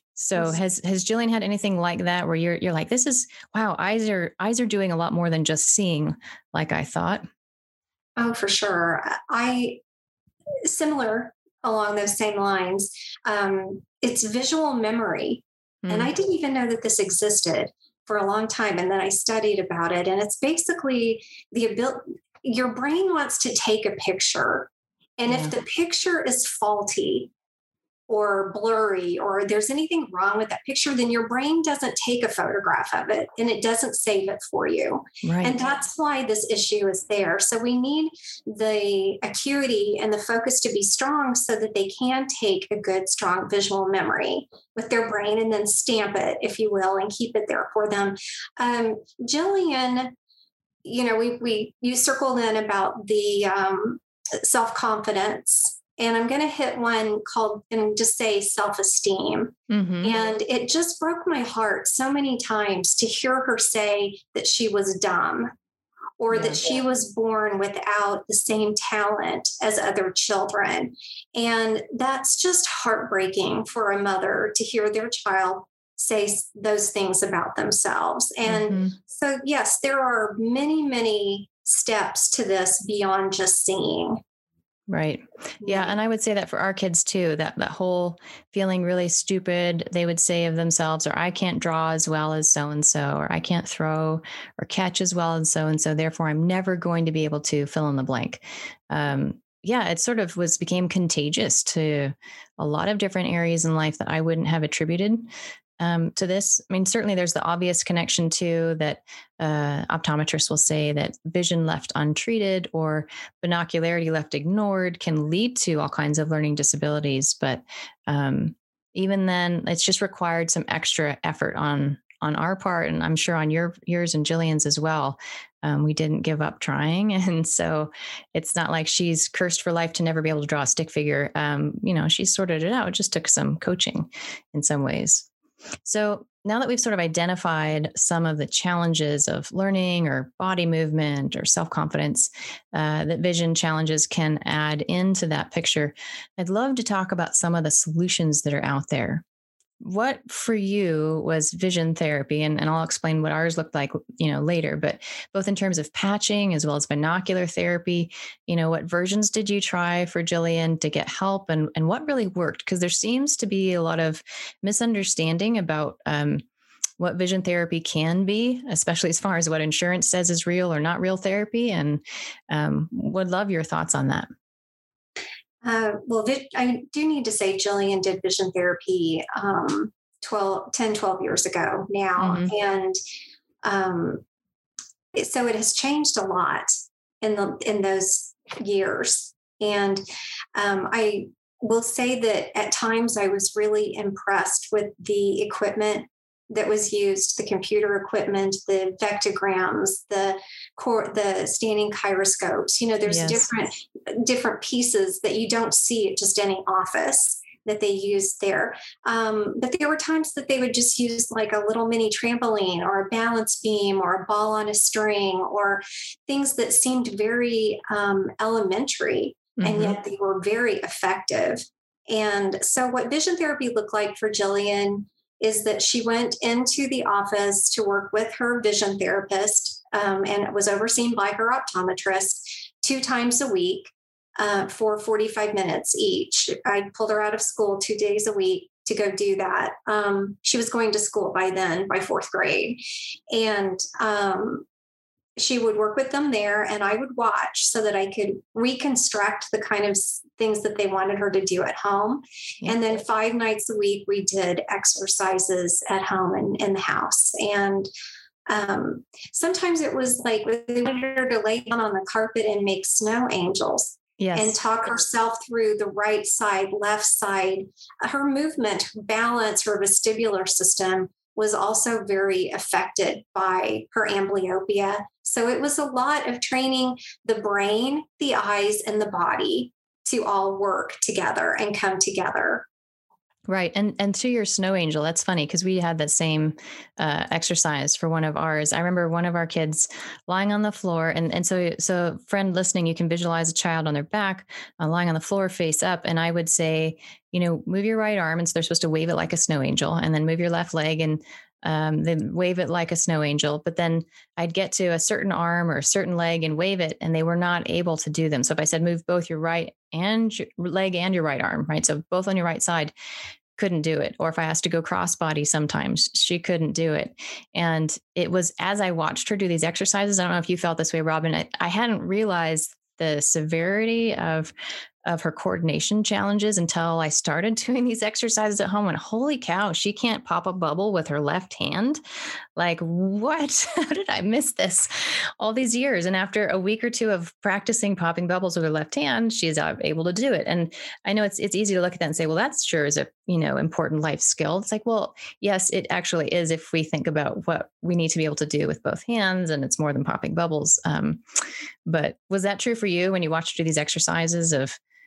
So has has Jillian had anything like that where you're you're like this is wow eyes are eyes are doing a lot more than just seeing like I thought. Oh, for sure. I similar along those same lines. Um, it's visual memory. Mm. And I hmm. didn't even know that this existed for a long time. And then I studied about it. And it's basically the ability, your brain wants to take a picture. And yeah. if the picture is faulty, or blurry or there's anything wrong with that picture, then your brain doesn't take a photograph of it and it doesn't save it for you. Right. And that's why this issue is there. So we need the acuity and the focus to be strong so that they can take a good, strong visual memory with their brain and then stamp it, if you will, and keep it there for them. Um, Jillian, you know, we we you circled in about the um, self confidence and I'm going to hit one called and just say self esteem. Mm-hmm. And it just broke my heart so many times to hear her say that she was dumb or yeah. that she was born without the same talent as other children. And that's just heartbreaking for a mother to hear their child say those things about themselves. And mm-hmm. so, yes, there are many, many steps to this beyond just seeing. Right. Yeah. And I would say that for our kids too, that that whole feeling really stupid, they would say of themselves, or I can't draw as well as so and so, or I can't throw or catch as well as so and so. Therefore, I'm never going to be able to fill in the blank. Um, yeah, it sort of was became contagious to a lot of different areas in life that I wouldn't have attributed um, to this? I mean, certainly there's the obvious connection too that uh, optometrists will say that vision left untreated or binocularity left ignored can lead to all kinds of learning disabilities. But um, even then, it's just required some extra effort on on our part, and I'm sure on your yours and Jillian's as well. Um, we didn't give up trying, and so it's not like she's cursed for life to never be able to draw a stick figure. Um, you know, she sorted it out. It just took some coaching in some ways. So now that we've sort of identified some of the challenges of learning or body movement or self confidence uh, that vision challenges can add into that picture, I'd love to talk about some of the solutions that are out there what for you was vision therapy? And, and i'll explain what ours looked like you know later but both in terms of patching as well as binocular therapy you know what versions did you try for jillian to get help and, and what really worked? Because there seems to be a lot of misunderstanding about um, what vision therapy can be especially as far as what insurance says is real or not real therapy and um, would love your thoughts on that uh, well, I do need to say Jillian did vision therapy um, 12, 10, 12 years ago now. Mm-hmm. And um, so it has changed a lot in the in those years. And um, I will say that at times I was really impressed with the equipment that was used the computer equipment the vectograms the core the standing gyroscopes you know there's yes. different different pieces that you don't see at just any office that they use there. Um, but there were times that they would just use like a little mini trampoline or a balance beam or a ball on a string or things that seemed very um, elementary, mm-hmm. and yet they were very effective. And so, what vision therapy looked like for Jillian is that she went into the office to work with her vision therapist um, and was overseen by her optometrist two times a week uh, for 45 minutes each. I pulled her out of school two days a week to go do that. Um, she was going to school by then, by fourth grade. And um, she would work with them there, and I would watch so that I could reconstruct the kind of things that they wanted her to do at home. Yeah. And then five nights a week, we did exercises at home and in the house. And um, sometimes it was like they wanted her to lay down on the carpet and make snow angels yes. and talk herself through the right side, left side. Her movement, balance, her vestibular system was also very affected by her amblyopia. So it was a lot of training the brain, the eyes, and the body to all work together and come together. Right. And and to your snow angel, that's funny because we had that same uh, exercise for one of ours. I remember one of our kids lying on the floor and and so so friend listening, you can visualize a child on their back uh, lying on the floor face up and I would say, you know, move your right arm and so they're supposed to wave it like a snow angel and then move your left leg and um, then wave it like a snow angel. But then I'd get to a certain arm or a certain leg and wave it, and they were not able to do them. So if I said move both your right and your leg and your right arm, right, so both on your right side, couldn't do it. Or if I asked to go crossbody, sometimes she couldn't do it. And it was as I watched her do these exercises. I don't know if you felt this way, Robin. I, I hadn't realized the severity of of her coordination challenges until I started doing these exercises at home. And holy cow, she can't pop a bubble with her left hand. Like, what? How did I miss this all these years? And after a week or two of practicing popping bubbles with her left hand, she's able to do it. And I know it's it's easy to look at that and say, well, that's sure is a you know important life skill. It's like, well, yes, it actually is if we think about what we need to be able to do with both hands, and it's more than popping bubbles. Um, but was that true for you when you watched through these exercises of